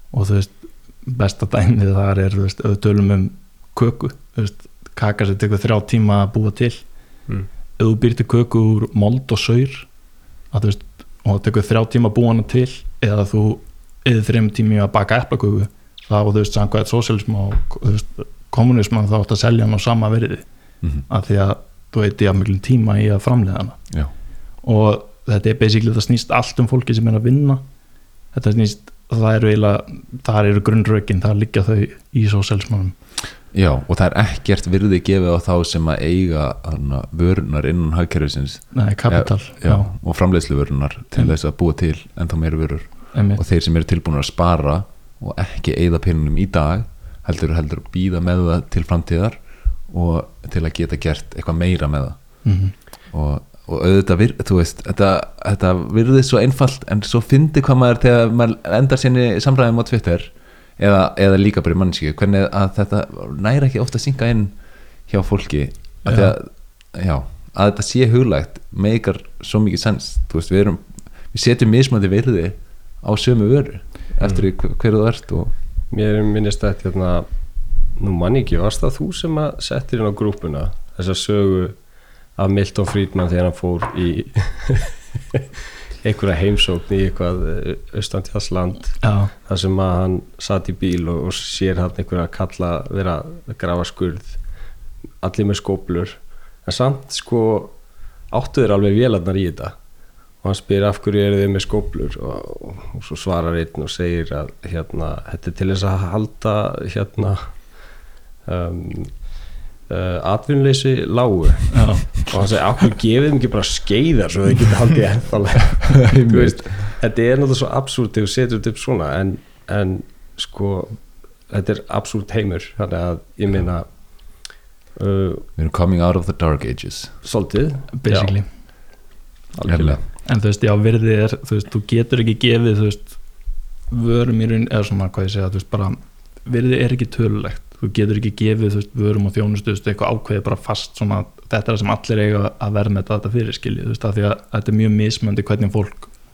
og þú veist, besta dæmið þar er, þú veist, við tölum um köku, veist, kaka sem tekur þrjá tíma að búa til. Mm. ef þú býrti köku úr mold og saur að veist, og það tekur þrjá tíma að búa hana til eða þú eða þreim tími að baka eplaköku þá þú veist, samkvæmt sósialism og veist, kommunism þá átt að selja hann á sama verði Mhm. af því að þú eitthvað jafn miklum tíma í að framleiða hana. Já, og þetta er basically, það snýst allt um fólki sem er að vinna. Þetta snýst, það eru eru grunnrökin, það liggja þau í sósialismanum Já, og það er ekkert virði gefið á þá sem að eiga hana, vörunar innan hagkerfisins. Nei, kapital, já, og framleiðslu vörunar til Mm. þess að búa til ennþá meira vörur. Einmitt, og þeir sem eru tilbúin að spara og ekki eigða penunum í dag heldur heldur að býða með það til framtíðar og til að geta gert eitthvað meira með það. Mm og, og auðvitað vir, þú veist þetta, þetta virðið svo einfalt en svo fyndi hvað maður þegar maður endar sinni samræðum á Twitter eða, eða líka bara í mannskju hvernig að þetta næri ekki ofta að synga inn hjá fólki. Að, að, já, að þetta sé huglægt meikar svo mikið sens. Þú veist, við, erum, við setjum mismandi virði á sömu vöru eftir mm. hver þú ert og Mér minnist þetta hérna nú manni ekki, varst það þú sem að settir inn á grúpuna þessa sögu af Milton Friedman þegar hann fór í einhverja heimsókn í eitthvað austantjásland já, þar sem að hann satt í bíl og, og sér hann einhverja kalla vera að grafa skurð allir með skóplur en samt sko áttu þeir alveg vélarnar í þetta? Og hann spyr af hverju eru þið með skóplur og, og, og svo svarar einn og segir að hérna, þetta er til þess að halda hérna um, uh, atvinnuleysi lágu. Já, og hann segi, ákveð gefið þeim ekki bara skeiðar svo þau geta haldið ennþálega þetta er náttúrulega svo absúrt þegar þú setur þetta upp svona en, en sko þetta er absúrt heimur. Þannig að ég meina uh, Við erum coming out of the dark ages. Svolítið. Basically. En þú veist, já, virði er þú veist, þú getur ekki gefið þú veist, vörum í raun eða svona, hvað ég segja, þú veist, bara virði er ekki tölulegt, þú getur ekki gefið þú veist, vörum og þjónustu, eitthvað ákveðið bara fast svona, þetta er það sem allir eiga að verða með þetta fyrir skilji, þú veist, af því að þetta er mjög mismöndi hvernig fólk